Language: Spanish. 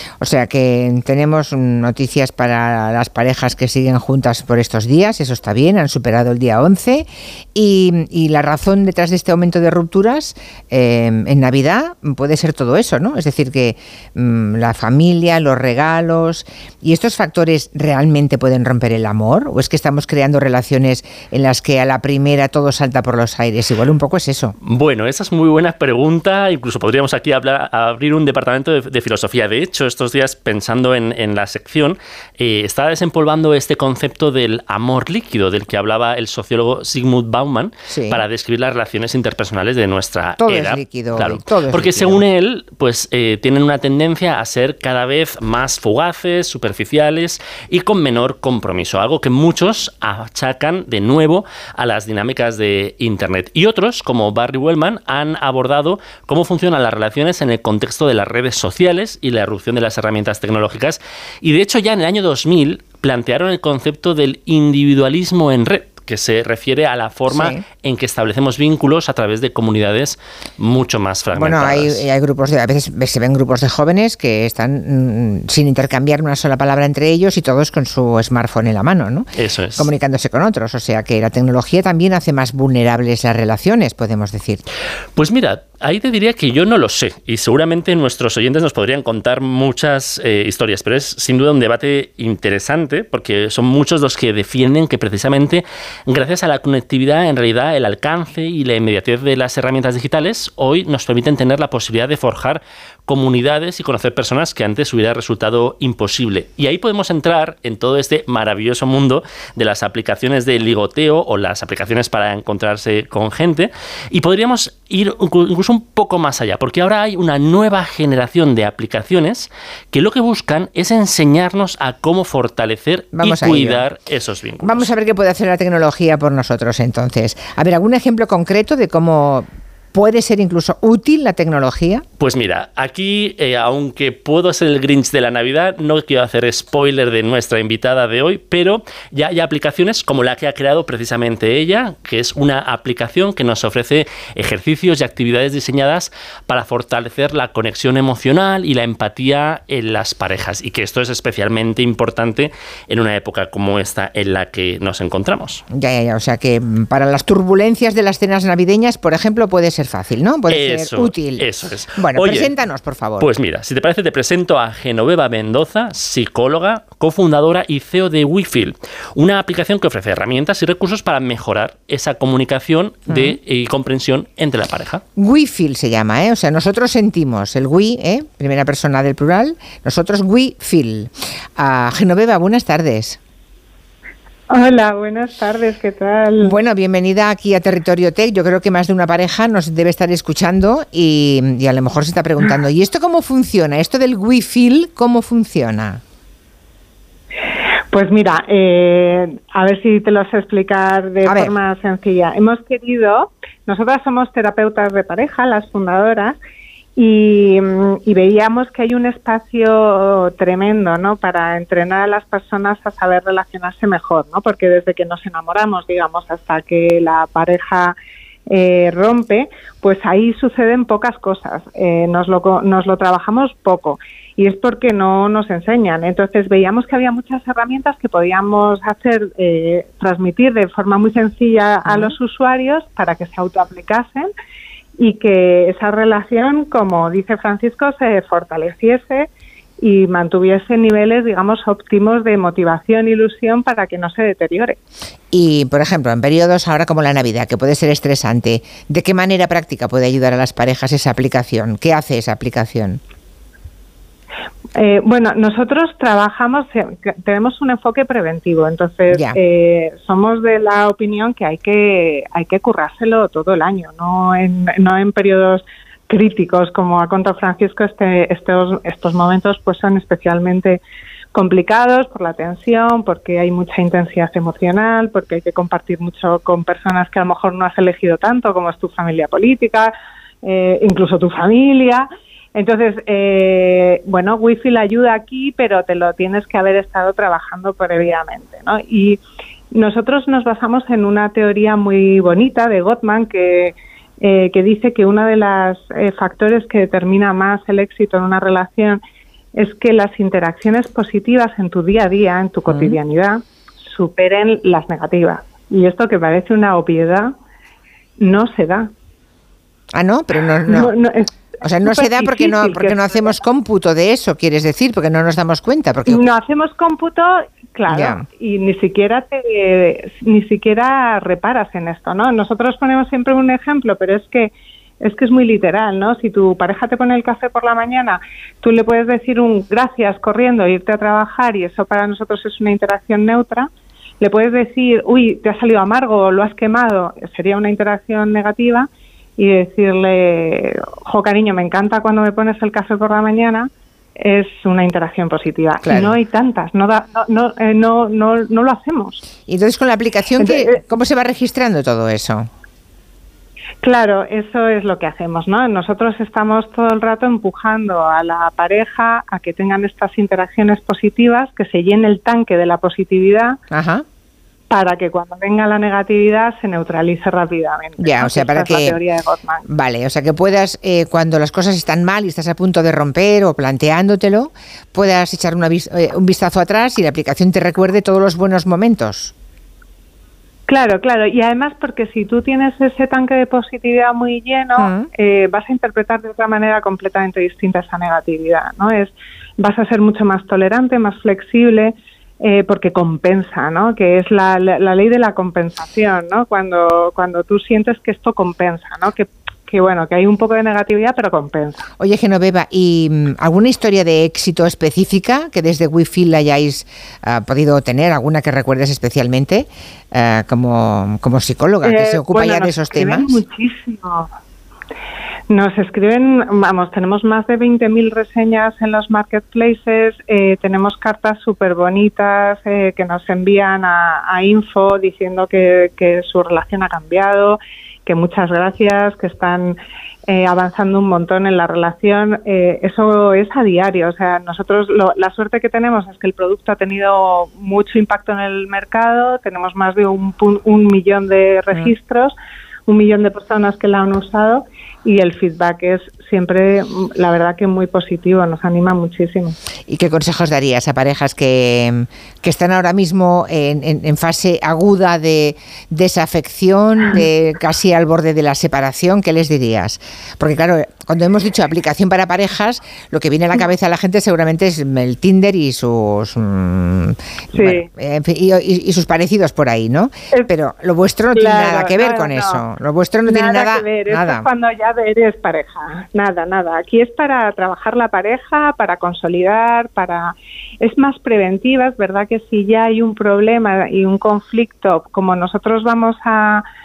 O sea que tenemos noticias para las parejas que siguen juntas por estos días, eso está bien, han superado el día 11. Y, y la razón detrás de este aumento de rupturas eh, en Navidad puede ser todo eso, ¿no? Es decir, que mm, la familia, los regalos y estos factores realmente pueden romper el amor, o es que estamos creando relaciones en las que a la primera todo salta por los aires. Igual un poco es eso. Bueno, esa es muy buena pregunta. Incluso podríamos aquí hablar- abrir un departamento de, de filosofía. De hecho, estos días, pensando en, en la sección, eh, estaba desempolvando este concepto del amor líquido, del que hablaba el sociólogo Sigmund Bauman, Sí. para describir las relaciones interpersonales de nuestra Todo es era. líquido Claro, todo es porque líquido. según él, pues eh, tienen una tendencia a ser cada vez más fugaces, superficiales y con menor compromiso, algo que muchos achacan de nuevo a las dinámicas de Internet. Y otros, como Barry Wellman, han abordado cómo funcionan las relaciones en el contexto de las redes sociales y la erupción de las herramientas tecnológicas. Y de hecho ya en el año 2000 plantearon el concepto del individualismo en red que se refiere a la forma Sí. en que establecemos vínculos a través de comunidades mucho más Bueno, fragmentadas. hay, hay grupos de, a veces se ven grupos de jóvenes que están mm, sin intercambiar una sola palabra entre ellos y todos con su smartphone en la mano, ¿no? Eso es. Comunicándose con otros. O sea que la tecnología también hace más vulnerables las relaciones, podemos decir. Pues mira, ahí te diría que yo no lo sé y seguramente nuestros oyentes nos podrían contar muchas eh, historias, pero es sin duda un debate interesante porque son muchos los que defienden que precisamente gracias a la conectividad, en realidad el alcance y la inmediatez de las herramientas digitales hoy nos permiten tener la posibilidad de forjar comunidades y conocer personas que antes hubiera resultado imposible. Y ahí podemos entrar en todo este maravilloso mundo de las aplicaciones de ligoteo o las aplicaciones para encontrarse con gente y podríamos ir inclu- incluso un poco más allá, porque ahora hay una nueva generación de aplicaciones que lo que buscan es enseñarnos a cómo fortalecer Vamos y cuidar esos vínculos. Vamos a ver qué puede hacer la tecnología por nosotros entonces. A ver, ¿algún ejemplo concreto de cómo puede ser incluso útil la tecnología? Pues mira, aquí, eh, aunque puedo ser el Grinch de la Navidad, no quiero hacer spoiler de nuestra invitada de hoy, pero ya hay aplicaciones como la que ha creado precisamente ella, que es una aplicación que nos ofrece ejercicios y actividades diseñadas para fortalecer la conexión emocional y la empatía en las parejas, y que esto es especialmente importante en una época como esta en la que nos encontramos. Ya, ya, ya. O sea que mm, para las turbulencias de las cenas navideñas, por ejemplo, puede ser fácil, ¿no? Puede ser útil. Eso es. Bueno, Oye, preséntanos, por favor. Pues mira, si te parece, te presento a Genoveva Mendoza, psicóloga, cofundadora y CEO de WeFeel, una aplicación que ofrece herramientas y recursos para mejorar esa comunicación de, y comprensión entre la pareja. We feel se llama, ¿eh? O sea, nosotros sentimos el we, ¿eh? Primera persona del plural. Nosotros we feel. Ah, Genoveva, buenas tardes. Hola, buenas tardes, ¿qué tal? Bueno, bienvenida aquí a Territorio Tech. Yo creo que más de una pareja nos debe estar escuchando y, y a lo mejor se está preguntando, ¿y esto cómo funciona? ¿Esto del we feel cómo funciona? Pues mira, eh, a ver si te lo sé explicar de A ver. forma sencilla. Hemos querido, nosotras somos terapeutas de pareja, las fundadoras, y, mm, y veíamos que hay un espacio tremendo, ¿no? Para entrenar a las personas a saber relacionarse mejor, ¿no? Porque desde que nos enamoramos, digamos, hasta que la pareja eh, rompe, pues ahí suceden pocas cosas. Eh, nos, lo, nos lo trabajamos poco y es porque no nos enseñan. Entonces veíamos que había muchas herramientas que podíamos hacer, eh, transmitir de forma muy sencilla a los usuarios para que se autoaplicasen y que esa relación, como dice Francisco, se fortaleciese y mantuviese niveles, digamos, óptimos de motivación e ilusión para que no se deteriore. Y, por ejemplo, en periodos ahora como la Navidad, que puede ser estresante, ¿de qué manera práctica puede ayudar a las parejas esa aplicación? ¿Qué hace esa aplicación? Eh, bueno, nosotros trabajamos, eh, tenemos un enfoque preventivo, entonces eh, somos de la opinión que hay que hay que currárselo todo el año, no en, no en periodos críticos como ha contado Francisco. Este, estos estos momentos pues son especialmente complicados por la tensión, porque hay mucha intensidad emocional, porque hay que compartir mucho con personas que a lo mejor no has elegido tanto, como es tu familia política, incluso tu familia. Entonces, eh, bueno, Wi-Fi la ayuda aquí, pero te lo tienes que haber estado trabajando previamente, ¿no? Y nosotros nos basamos en una teoría muy bonita de Gottman que, eh, que dice que uno de los eh, factores que determina más el éxito en una relación es que las interacciones positivas en tu día a día, en tu cotidianidad, superen las negativas. Y esto que parece una obviedad, no se da. Ah, no, pero no. no. O sea, no se da porque no porque no hacemos cómputo de eso, quieres decir, porque no nos damos cuenta. Porque... No hacemos cómputo, claro, y ni siquiera te, ni siquiera reparas en esto, ¿no? Nosotros ponemos siempre un ejemplo, pero es que es que es muy literal, ¿no? Si tu pareja te pone el café por la mañana, tú le puedes decir un gracias corriendo irte a trabajar y eso para nosotros es una interacción neutra. Le puedes decir, uy, te ha salido amargo, lo has quemado, sería una interacción negativa y decirle, jo cariño, me encanta cuando me pones el café por la mañana, es una interacción positiva. Y no hay tantas, no, no, eh, no, no, no, lo hacemos. Y entonces con la aplicación, eh, ¿cómo se va registrando todo eso? Claro, eso es lo que hacemos, ¿no? Nosotros estamos todo el rato empujando a la pareja a que tengan estas interacciones positivas, que se llene el tanque de la positividad. Ajá para que cuando venga la negatividad se neutralice rápidamente. Ya, o sea, para que... teoría de Gottman. Vale, o sea, que puedas, eh, cuando las cosas están mal y estás a punto de romper o planteándotelo, puedas echar eh, un vistazo atrás y la aplicación te recuerde todos los buenos momentos. Claro, claro, y además porque si tú tienes ese tanque de positividad muy lleno, eh, vas a interpretar de otra manera completamente distinta esa negatividad, ¿no? Es, vas a ser mucho más tolerante, más flexible, eh, porque compensa, ¿no? Que es la, la, ley de la compensación, ¿no? Cuando, cuando tú sientes que esto compensa, ¿no? Que, que bueno, que hay un poco de negatividad, pero compensa. Oye, Genoveva, ¿y mm, alguna historia de éxito específica que desde Wi-Fi la hayáis ah, podido tener? ¿Alguna que recuerdes especialmente ah, como, como psicóloga que se eh, ocupa ya de esos temas? Muchísimo. Nos escriben, vamos, tenemos más de 20.000 reseñas en los marketplaces, eh, tenemos cartas súper bonitas eh, que nos envían a, info diciendo que, su relación ha cambiado, que muchas gracias, que están eh, avanzando un montón en la relación. eso es a diario, o sea, nosotros la suerte que tenemos es que el producto ha tenido mucho impacto en el mercado, tenemos más de un, un millón de registros, un millón de personas que la han usado y el feedback es siempre, la verdad que muy positivo, nos anima muchísimo. ¿Y qué consejos darías a parejas que, están ahora mismo en, fase aguda de desafección, de casi al borde de la separación? ¿Qué les dirías? Porque claro, cuando hemos dicho aplicación para parejas, lo que viene a la cabeza a la gente seguramente es el Tinder y sus mm, y, sus parecidos por ahí, ¿no? Pero lo vuestro no tiene nada que ver con eso. Lo vuestro no tiene nada, que ver. nada. cuando ya eres pareja. Nada, nada. Aquí es para trabajar la pareja, para consolidar, para es más preventiva. Es verdad que si ya hay un problema y un conflicto, como nosotros vamos a,